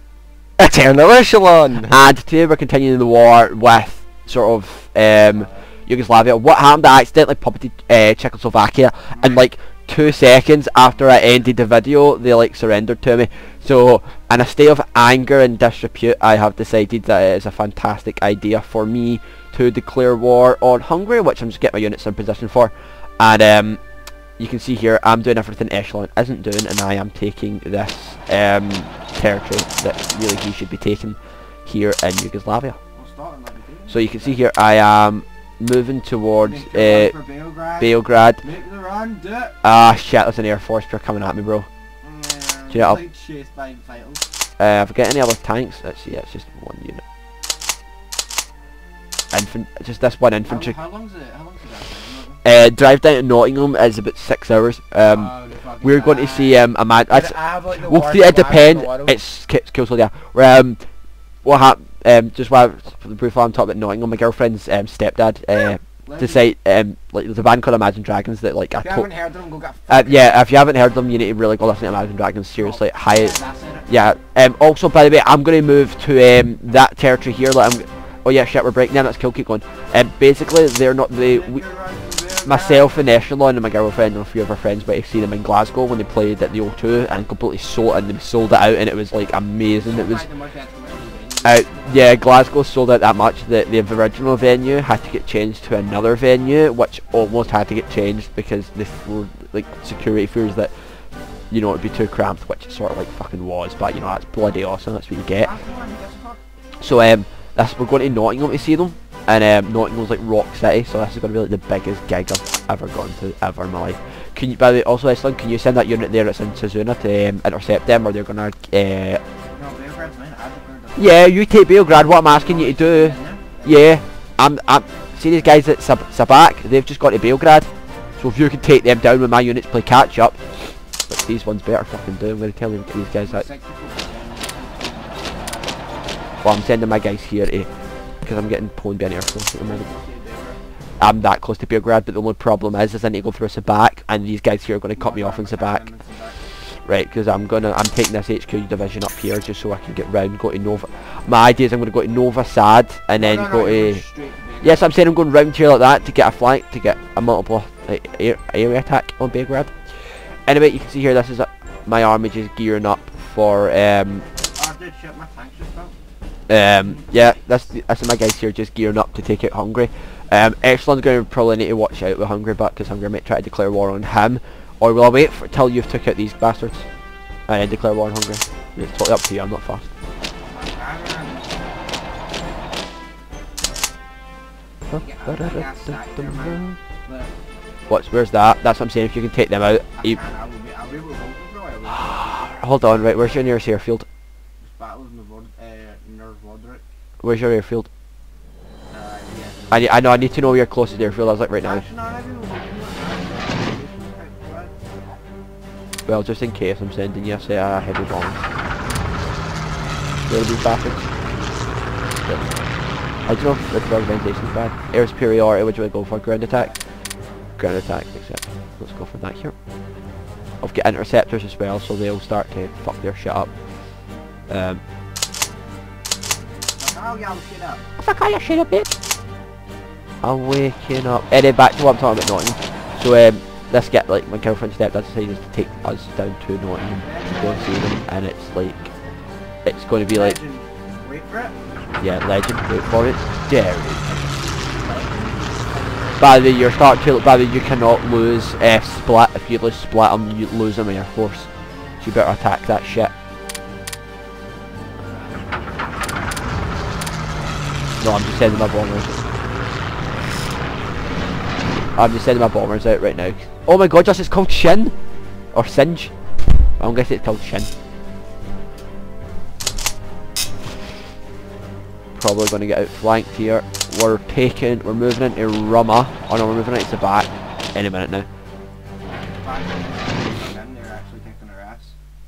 Eternal Echelon! And today we're continuing the war with sort of um, Yugoslavia. What happened? I accidentally puppeted uh, Czechoslovakia, and like two seconds after I ended the video, they like surrendered to me. So, in a state of anger and disrepute, I have decided that it is a fantastic idea for me to declare war on Hungary, which I'm just getting my units in position for. And um, you can see here, I'm doing everything Echelon isn't doing, and I am taking this um, territory that really he should be taking here in Yugoslavia. So you can see here, I am moving towards uh, Beograd. Ah shit, there's an Air Force coming at me, bro. Yeah, Do you know- like chased by fighters. Uh, have I got any other tanks? Let's see, it's just one unit. Infant, just this one infantry. How, how long's it? How long's it? Uh, drive down to Nottingham is about six hours. Um, Oh, we're going to see um, a man. It's, I like, well, see, it flag in the depends. It's Ki- Kill Soldier. Yeah. Um, what happened? Um, just while for the brief I'm talking about Nottingham, my girlfriend's um, stepdad uh, me- decided um, like there's a band called Imagine Dragons that like I If you haven't heard them, go get uh, yeah, if you haven't heard them, you need to really go listen to Imagine Dragons. Seriously, high. That's it. Yeah. Um. Also, by the way, I'm going to move to um that territory here. Like, I'm. Oh yeah, shit, we're breaking down. Let's kill. Keep going. Um. Basically, they're not the. We, myself and Echelon and my girlfriend and a few of our friends went to see them in Glasgow when they played at the O2 and completely sold and they sold it out and it was like amazing. It was. Uh, yeah, Glasgow sold out that much that the original venue had to get changed to another venue, which almost had to get changed because the like security fears that you know it'd be too cramped, which it sort of like fucking was. But you know that's bloody awesome. That's what you get. So um, that's we're going to Nottingham to see them, and um, Nottingham's like Rock City, so this is going to be like the biggest gig I've ever gone to ever in my life. Can you, by the way, also Iceland, can you send that unit there that's in Suzuna to um, intercept them, or they're going to? Uh, yeah, you take Belgrade. What I'm asking you to do, yeah, I'm, I'm. See these guys at Sab- Sabak, they've just got to Belgrade. So if you can take them down when my units play catch up, but these ones better fucking do. I'm going to tell these guys that. Well, I'm sending my guys here to, because I'm getting pwned by an air force at the moment. I'm that close to Belgrade, but the only problem is, is I need to go through Sabak, and these guys here are going to cut me off in Sabak. Right, because I'm gonna, I'm taking this HQ division up here just so I can get round, go to Nova. My idea is I'm gonna go to Nova Sad and then go to. Yes, I'm saying I'm going round here like that to get a flank, to get a multiple like, air, area attack on Belgrade. Anyway, you can see here, this is uh, my army just gearing up for um, um, yeah, that's that's my guys here just gearing up to take out Hungary. Um, Echelon's going to probably need to watch out with Hungary, but because Hungary might try to declare war on him, or will I wait for till you've took out these bastards and then declare war on Hungary? It's totally up to you. I'm not fast. What's where's that? That's what I'm saying. If you can take them out, you, hold on. Right, where's your nearest airfield? Where's your airfield? I need, I know. I need to know where your closest airfield is. Like right now. Well, just in case, I'm sending you say a heavy bomb. Will these bastards? I don't know if the fragmentation's bad. Air superiority, which would go for ground attack. Ground attack, except let's go for that here. I've got interceptors as well, so they'll start to fuck their shit up. Um, fuck all your shit up, bitch. I'm waking up. Anyway, back to what I'm talking about Nottingham. So um, let's get like my girlfriend's stepdad decided to take us down to Nottingham to go and see them, and it's like it's going to be like Wait for it. yeah, legend. Wait for it, Jerry. By the way, you're starting to. By the way, you cannot lose uh, split. If you lose split, um, you lose them air force. So you better attack that shit. No, I'm just sending my bombers. I'm just sending my bombers out right now. Oh my god, just it's called Shin or Singe. I'm guessing it's called Shin. Probably going to get outflanked here. We're taking, we're moving into Rama. Oh no, we're moving into the back. any minute now. They're actually kicking their ass.